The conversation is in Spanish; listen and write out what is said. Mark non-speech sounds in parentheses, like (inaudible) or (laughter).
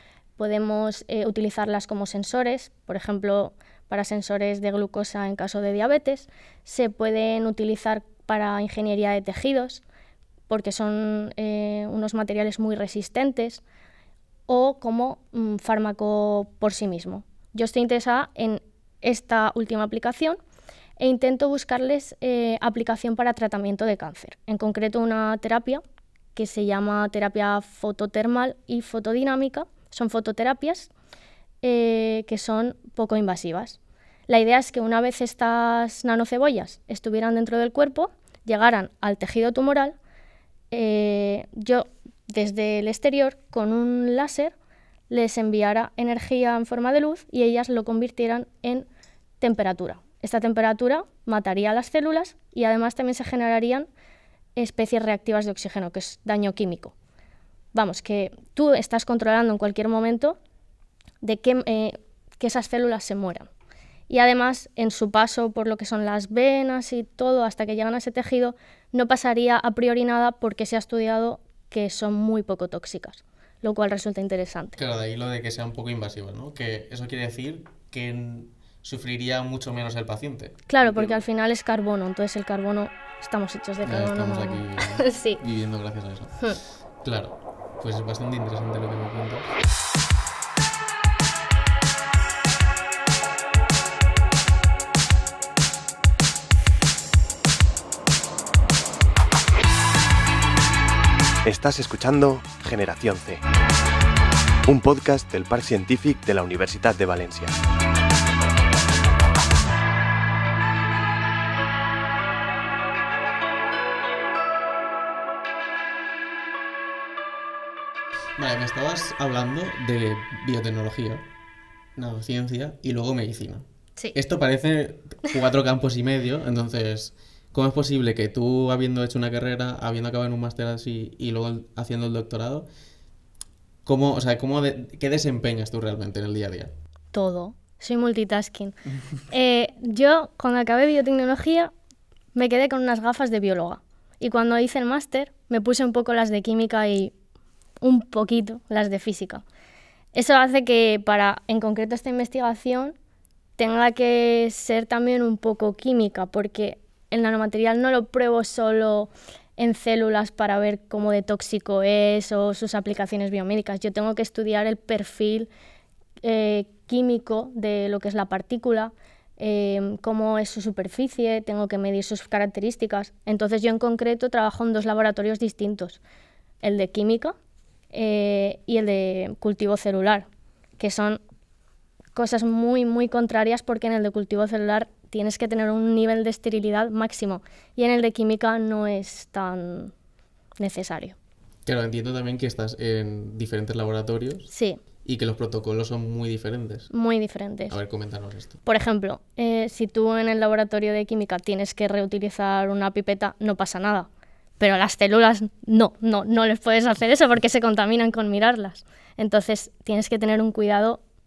Podemos eh, utilizarlas como sensores, por ejemplo, para sensores de glucosa en caso de diabetes. Se pueden utilizar para ingeniería de tejidos, porque son eh, unos materiales muy resistentes, o como mm, fármaco por sí mismo. Yo estoy interesada en esta última aplicación e intento buscarles eh, aplicación para tratamiento de cáncer, en concreto una terapia que se llama terapia fototermal y fotodinámica. Son fototerapias eh, que son poco invasivas. La idea es que una vez estas nanocebollas estuvieran dentro del cuerpo, llegaran al tejido tumoral, eh, yo desde el exterior con un láser les enviara energía en forma de luz y ellas lo convirtieran en temperatura. Esta temperatura mataría a las células y además también se generarían especies reactivas de oxígeno, que es daño químico. Vamos, que tú estás controlando en cualquier momento de que, eh, que esas células se mueran. Y además, en su paso por lo que son las venas y todo, hasta que llegan a ese tejido, no pasaría a priori nada porque se ha estudiado que son muy poco tóxicas, lo cual resulta interesante. Claro, de ahí lo de que sean un poco invasivas, ¿no? Que eso quiere decir que sufriría mucho menos el paciente. Claro, porque al final es carbono, entonces el carbono estamos hechos de carbono. Estamos aquí (laughs) sí. viviendo gracias a eso. Hmm. claro, pues es bastante interesante lo que me cuentas. Estás escuchando Generación C, un podcast del Parc Científic de la Universidad de Valencia. Vale, me estabas hablando de biotecnología, nanociencia y luego medicina. Sí. Esto parece cuatro campos y medio, entonces ¿Cómo es posible que tú, habiendo hecho una carrera, habiendo acabado en un máster así y luego haciendo el doctorado, ¿cómo, o sea, cómo ¿qué desempeñas tú realmente en el día a día? Todo. Soy multitasking. (laughs) Eh, yo, cuando acabé biotecnología, me quedé con unas gafas de bióloga. Y cuando hice el máster, me puse un poco las de química y un poquito las de física. Eso hace que para, en concreto, esta investigación tenga que ser también un poco química, porque el nanomaterial no lo pruebo solo en células para ver cómo de tóxico es o sus aplicaciones biomédicas. Yo tengo que estudiar el perfil eh, químico de lo que es la partícula, eh, cómo es su superficie, tengo que medir sus características. Entonces yo en concreto trabajo en dos laboratorios distintos, el de química eh, y el de cultivo celular, que son cosas muy, muy contrarias porque en el de cultivo celular tienes que tener un nivel de esterilidad máximo y en el de química no es tan necesario. Claro, entiendo también que estás en diferentes laboratorios. Sí. Y que los protocolos son muy diferentes. Muy diferentes. A ver, coméntanos esto. Por ejemplo, eh, si tú en el laboratorio de química tienes que reutilizar una pipeta, no pasa nada. Pero las células no, no, no les puedes hacer eso porque se contaminan con mirarlas. Entonces tienes que tener un cuidado